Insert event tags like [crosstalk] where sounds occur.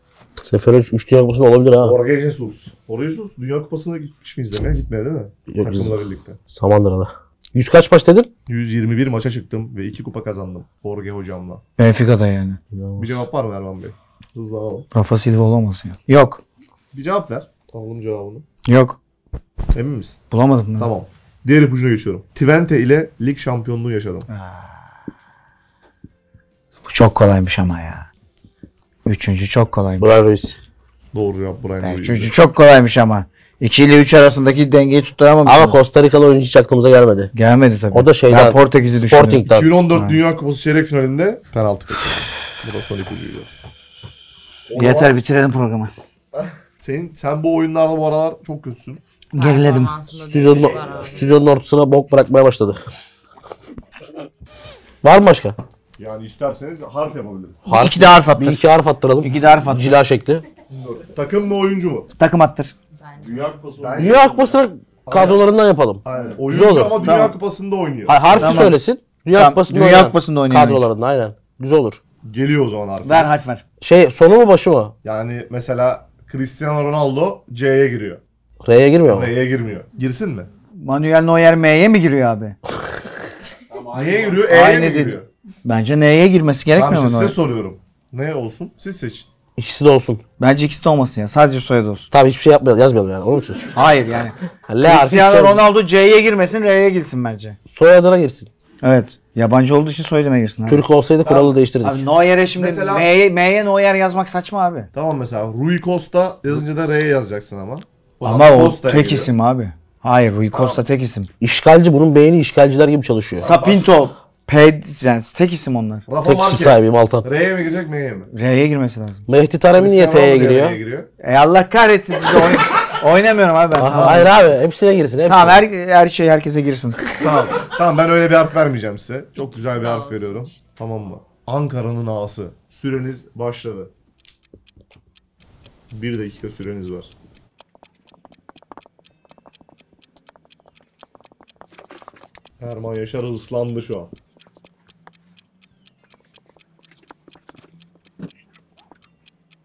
Seferovic 3 dünya kupası olabilir ha. Jorge Jesus. Jorge Jesus Dünya Kupası'na gitmiş mi izlemeye? Gitmedi değil mi? Yok, Takımla birlikte. Samandıra'da. Yüz kaç baş dedin? 121 maça çıktım ve 2 kupa kazandım Jorge hocamla. Benfica'da yani. Bir cevap var mı Erman Bey? Hızlanalım. Rafa Silva olamaz ya. Yok. Bir cevap ver. Alalım cevabını. Yok. Emin misin? Bulamadım. Tamam. Tamam. Diğer ipucuna geçiyorum. Twente ile lig şampiyonluğu yaşadım. Bu çok kolaymış ama ya. Üçüncü çok kolaymış. Brian Ruiz. Doğru cevap Brian Yani Ruiz'di. üçüncü çok kolaymış ama. 2 ile 3 arasındaki dengeyi tutturamamış. Ama Costa Rikalı oyuncu hiç aklımıza gelmedi. Gelmedi tabii. O da şeyden. Ben Portekiz'i düşündüm. Sporting'den. 2014 Ha. Dünya Kupası çeyrek finalinde penaltı kaçırdım. [sighs] Bu da son ipucuydu. Yeter bitirelim programı. Senin, sen bu oyunlarda bu aralar çok kötüsün. Geriledim. Performansında düşüş var Stüdyonun, abi. stüdyonun ortasına bok bırakmaya başladı. Var mı başka? Yani isterseniz harf yapabiliriz. Harf- İki de harf Bir attır. iki harf attıralım. İki de harf attır. Cila şekli. Takım mı oyuncu mu? Takım attır. Bence Dünya Kupası Ben- Dünya Kupası'nı kadrolarından yapalım. Aynen. Güzel Oyuncu olur. ama Dünya Tamam. Kupası'nda oynuyor. Hayır, harfi Tamam. söylesin. Dünya Tamam, Kupası'nda Dünya oynayan Kupası'nda oynayan. kadrolarından aynen. Güzel olur. Geliyor o zaman harfimiz. Ver harf ver. Şey sonu mu başı mı? Yani mesela Cristiano Ronaldo C'ye giriyor. R'ye girmiyor mu? R'ye girmiyor. Girsin mi? Manuel Neuer M'ye mi giriyor abi? N'ye giriyor, E'ye Aynı mi dedi. giriyor? Bence N'ye girmesi Tamam gerekmiyor şimdi mu? size Neuer? soruyorum. Ne olsun? Siz seçin. İkisi de olsun. Bence ikisi de olmasın ya. Sadece soyadı olsun. Tamam hiçbir şey yapmayalım yazmayalım yani. Onu mu söylüyorsun? Hayır [laughs] yani. L harfi hiç Cristiano söyle- Ronaldo C'ye girmesin R'ye girsin bence. soyadına girsin. Evet. Yabancı olduğu için soyadına girsin. Abi. Türk olsaydı kuralı değiştirdik. Abi Neuer'e şimdi Mesela- M'ye, M'ye Neuer yazmak saçma abi. Tamam mesela Rui Costa yazınca da R'ye yazacaksın ama. Ama zaman o Costa'ya tek giriyor. isim abi. Hayır Rui Costa tek isim. İşgalci bunun beyni işgalciler gibi çalışıyor. Sapinto, Ped, yani tek isim onlar. Rafa Tek isim Marquez. sahibiyim Altan. R'ye mi girecek M'ye mi? R'ye girmesi lazım. Mehdi Taremi niye Cristiano T'ye Ronaldo giriyor? R'ye giriyor. E Allah kahretsin sizi [laughs] oyn- oynamıyorum abi ben. Aha, Tamam. Hayır abi hepsine girsin. Hepsine. Tamam her, her şey herkese girsin. tamam. Tamam ben öyle bir harf vermeyeceğim size. Çok güzel bir harf olsun veriyorum. Tamam mı? Ankara'nın ağası. Süreniz başladı. Bir dakika süreniz var. Erman Yaşar ıslandı şu an.